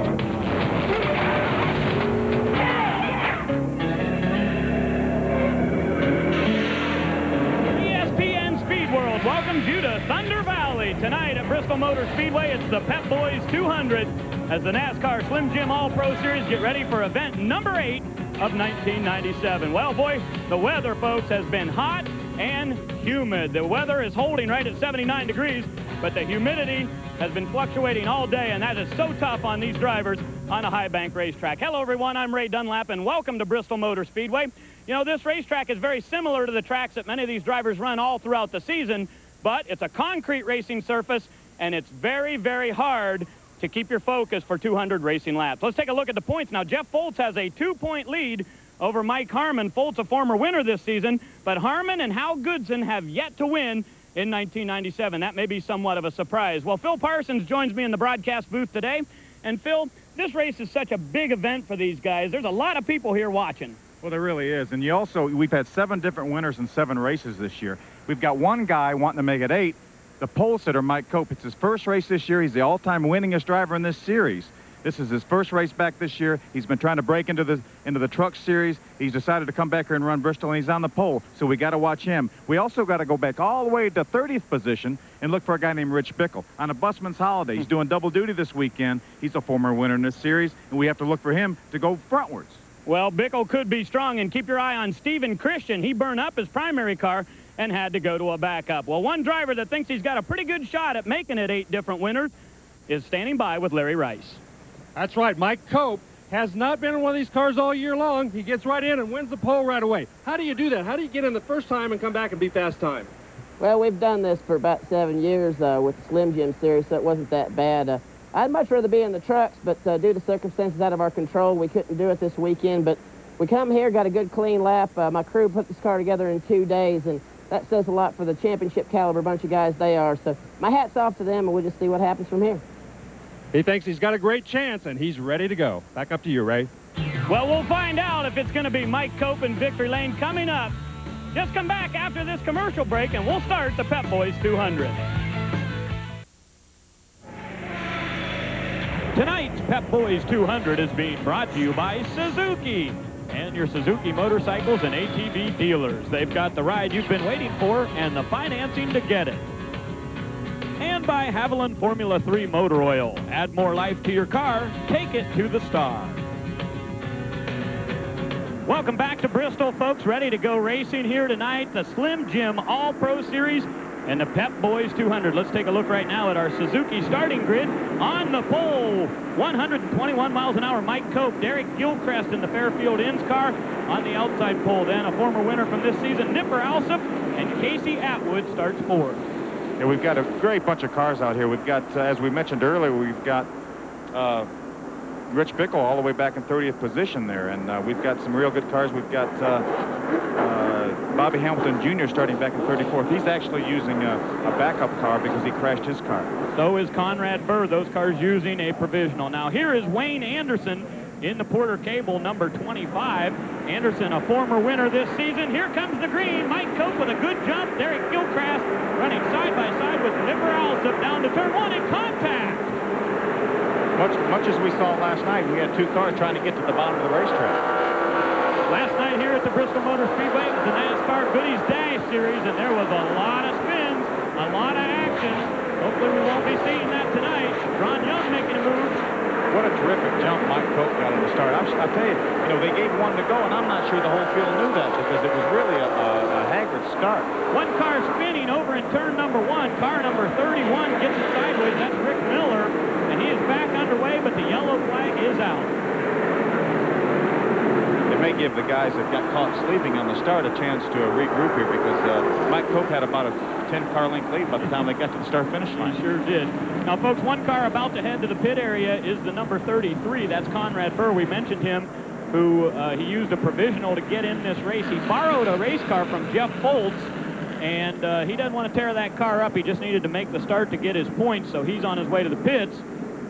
ESPN Speed World welcomes you to Thunder. Tonight at Bristol Motor Speedway, it's the Pep Boys 200 as the NASCAR Slim Jim All-Pro Series get ready for event number eight of 1997. Well, boy, the weather, folks, has been hot and humid. The weather is holding right at 79 degrees, but the humidity has been fluctuating all day, and that is so tough on these drivers on a high bank racetrack. Hello, everyone. I'm Ray Dunlap, and welcome to Bristol Motor Speedway. You know, this racetrack is very similar to the tracks that many of these drivers run all throughout the season, but it's a concrete racing surface, and it's very, very hard to keep your focus for 200 racing laps. Let's take a look at the points now. Jeff Fultz has a two-point lead over Mike Harmon. Fultz, a former winner this season, but Harmon and Hal Goodson have yet to win in 1997. That may be somewhat of a surprise. Well, Phil Parsons joins me in the broadcast booth today. And Phil, this race is such a big event for these guys. There's a lot of people here watching. Well, there really is. And you also, we've had seven different winners in seven races this year. We've got one guy wanting to make it eight, the pole sitter, Mike Cope. It's his first race this year. He's the all-time winningest driver in this series. This is his first race back this year. He's been trying to break into the into the truck series. He's decided to come back here and run Bristol, and he's on the pole, so we got to watch him. We also got to go back all the way to 30th position and look for a guy named Rich Bickle on a busman's holiday. He's hmm. doing double duty this weekend. He's a former winner in this series, and we have to look for him to go frontwards. Well, Bickle could be strong, and keep your eye on Stephen Christian. He burned up his primary car and had to go to a backup. Well, one driver that thinks he's got a pretty good shot at making it eight different winners is standing by with Larry Rice. That's right. Mike Cope has not been in one of these cars all year long. He gets right in and wins the pole right away. How do you do that? How do you get in the first time and come back and be fast time? Well, we've done this for about seven years uh, with the Slim Jim series, so it wasn't that bad. Uh, I'd much rather be in the trucks, but uh, due to circumstances out of our control, we couldn't do it this weekend. But we come here, got a good clean lap. Uh, my crew put this car together in two days, and that says a lot for the championship caliber bunch of guys they are. So my hat's off to them, and we'll just see what happens from here. He thinks he's got a great chance, and he's ready to go. Back up to you, Ray. Well, we'll find out if it's going to be Mike Cope and Victory Lane coming up. Just come back after this commercial break, and we'll start the Pep Boys 200. Pep Boys 200 is being brought to you by Suzuki and your Suzuki motorcycles and ATV dealers. They've got the ride you've been waiting for and the financing to get it. And by Havoline Formula 3 Motor Oil. Add more life to your car. Take it to the star. Welcome back to Bristol, folks. Ready to go racing here tonight. The Slim Jim All-Pro Series and the Pep Boys 200. Let's take a look right now at our Suzuki starting grid. On the pole, 121 miles an hour, Mike Cope, Derek Gilchrist in the Fairfield Inns car on the outside pole. Then a former winner from this season, Nipper Alsup, and Casey Atwood starts fourth. Yeah, we've got a great bunch of cars out here. We've got, uh, as we mentioned earlier, we've got uh, Rich Bickle all the way back in 30th position there, and uh, we've got some real good cars. We've got uh, uh, Bobby Hamilton Jr. starting back in 34th. He's actually using a, a, backup car because he crashed his car. So is Conrad Burr. Those cars using a provisional. Now here is Wayne Anderson in the Porter Cable, number 25. Anderson, a former winner this season. Here comes the green. Mike Cope with a good jump. Derek Gilchrist running side by side with Nipper Alsup down to turn one in contact. Much, much as we saw last night, we had two cars trying to get to the bottom of the racetrack. Last night here at the Bristol Motor Speedway was the NASCAR Goody's Dash Series, and there was a lot of spins, a lot of action. Hopefully we won't be seeing that tonight. Ron Young making a move. What a terrific jump Mike Cope got on the start. I'm, I'll tell you, you know, they gave one to go, and I'm not sure the whole field knew that because it was really a, a, a haggard start. One car spinning over in turn number one. Car number 31 gets it sideways. That's Rick Miller, and he is back underway, but the yellow flag is out. It may give the guys that got caught sleeping on the start a chance to regroup here because uh, Mike Cope had about a 10-car length lead by the time they got to the start-finish line. He sure did. Now, folks, one car about to head to the pit area is the number 33. That's Conrad Burr. We mentioned him, who uh, he used a provisional to get in this race. He borrowed a race car from Jeff Fultz, and uh, he doesn't want to tear that car up. He just needed to make the start to get his points, so he's on his way to the pits.